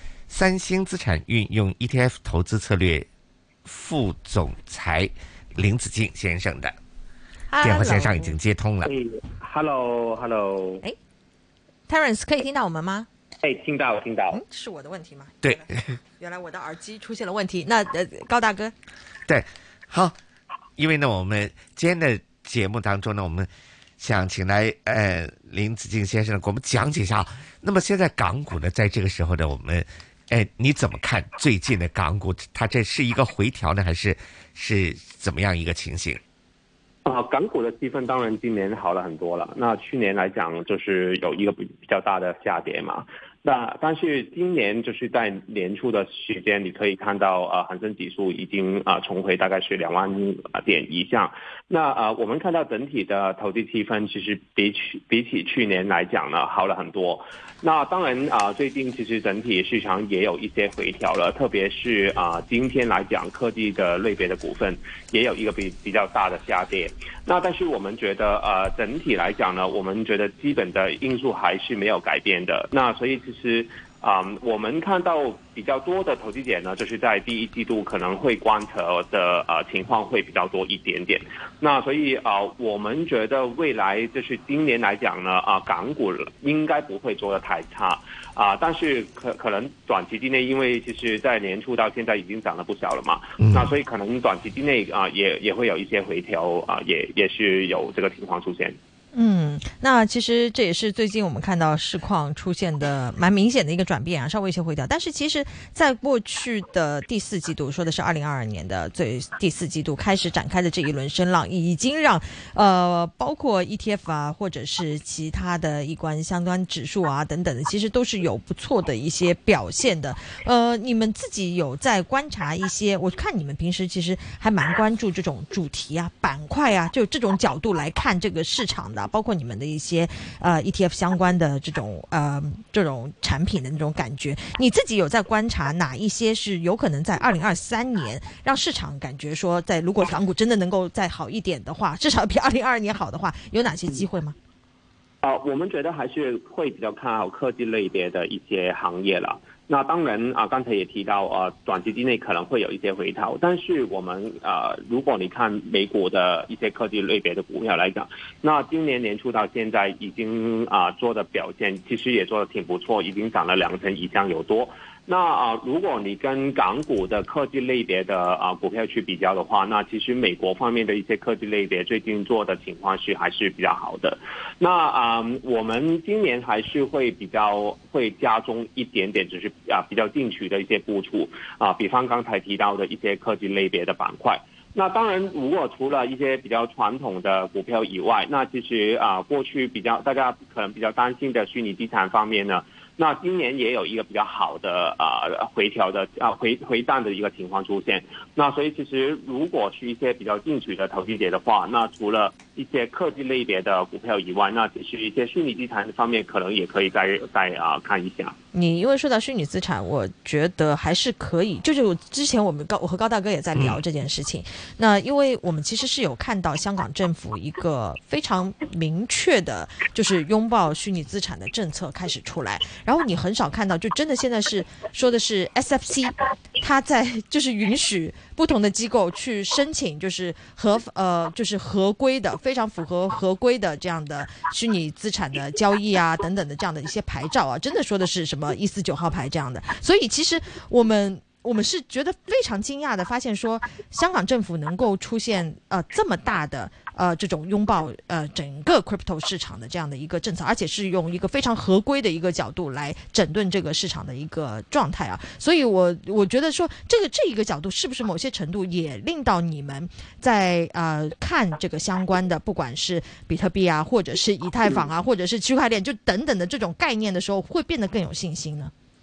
三星资产运用 ETF 投资策略副总裁林子敬先生的电话线上已经接通了。哎，Hello，Hello，哎，Terence 可以听到我们吗？哎，听到，听到。嗯，是我的问题吗？对，原来我的耳机出现了问题。那呃，高大哥，对，好，因为呢，我们今天的节目当中呢，我们想请来呃林子敬先生给我们讲解一下。那么现在港股呢，在这个时候呢，我们哎你怎么看最近的港股？它这是一个回调呢，还是是怎么样一个情形？啊，港股的气氛当然今年好了很多了。那去年来讲，就是有一个比比较大的下跌嘛。那但是今年就是在年初的时间，你可以看到啊，恒生指数已经啊重回大概是两万点以上。那啊，我们看到整体的投资气氛其实比去比起去年来讲呢，好了很多。那当然啊，最近其实整体市场也有一些回调了，特别是啊，今天来讲科技的类别的股份也有一个比比较大的下跌。那但是我们觉得呃，整体来讲呢，我们觉得基本的因素还是没有改变的。那所以其实。啊，我们看到比较多的投资点呢，就是在第一季度可能会观测的呃情况会比较多一点点。那所以啊，我们觉得未来就是今年来讲呢，啊港股应该不会做的太差啊，但是可可能短期之内，因为其实在年初到现在已经涨了不少了嘛，那所以可能短期之内啊也也会有一些回调啊，也也是有这个情况出现。嗯，那其实这也是最近我们看到市况出现的蛮明显的一个转变啊，稍微一些回调。但是其实，在过去的第四季度，说的是二零二二年的最第四季度开始展开的这一轮声浪，已经让呃，包括 ETF 啊，或者是其他的一关相关指数啊等等的，其实都是有不错的一些表现的。呃，你们自己有在观察一些？我看你们平时其实还蛮关注这种主题啊、板块啊，就这种角度来看这个市场的。包括你们的一些呃 ETF 相关的这种呃这种产品的那种感觉，你自己有在观察哪一些是有可能在二零二三年让市场感觉说，在如果港股真的能够再好一点的话，至少比二零二二年好的话，有哪些机会吗？啊，我们觉得还是会比较看好科技类别的一些行业了。那当然啊，刚才也提到啊，短期之内可能会有一些回调，但是我们啊，如果你看美股的一些科技类别的股票来讲，那今年年初到现在已经啊做的表现，其实也做的挺不错，已经涨了两成以上有多。那啊，如果你跟港股的科技类别的啊股票去比较的话，那其实美国方面的一些科技类别最近做的情况是还是比较好的。那啊，我们今年还是会比较会加重一点点，只是啊比较进取的一些部署啊，比方刚才提到的一些科技类别的板块。那当然，如果除了一些比较传统的股票以外，那其实啊过去比较大家可能比较担心的虚拟资产方面呢。那今年也有一个比较好的啊回调的啊回回弹的一个情况出现。那所以其实如果是一些比较进取的投资者的话，那除了一些科技类别的股票以外，那只是一些虚拟资产方面可能也可以再再啊看一下。你因为说到虚拟资产，我觉得还是可以。就是之前我们高我和高大哥也在聊这件事情。那因为我们其实是有看到香港政府一个非常明确的，就是拥抱虚拟资产的政策开始出来。然后你很少看到，就真的现在是说的是 SFC，它在就是允许不同的机构去申请，就是合呃就是合规的，非常符合合规的这样的虚拟资产的交易啊等等的这样的一些牌照啊，真的说的是什么一四九号牌这样的。所以其实我们。我们是觉得非常惊讶的，发现说香港政府能够出现呃这么大的呃这种拥抱呃整个 crypto 市场的这样的一个政策，而且是用一个非常合规的一个角度来整顿这个市场的一个状态啊。所以，我我觉得说这个这一个角度是不是某些程度也令到你们在呃看这个相关的，不管是比特币啊，或者是以太坊啊，或者是区块链就等等的这种概念的时候，会变得更有信心呢？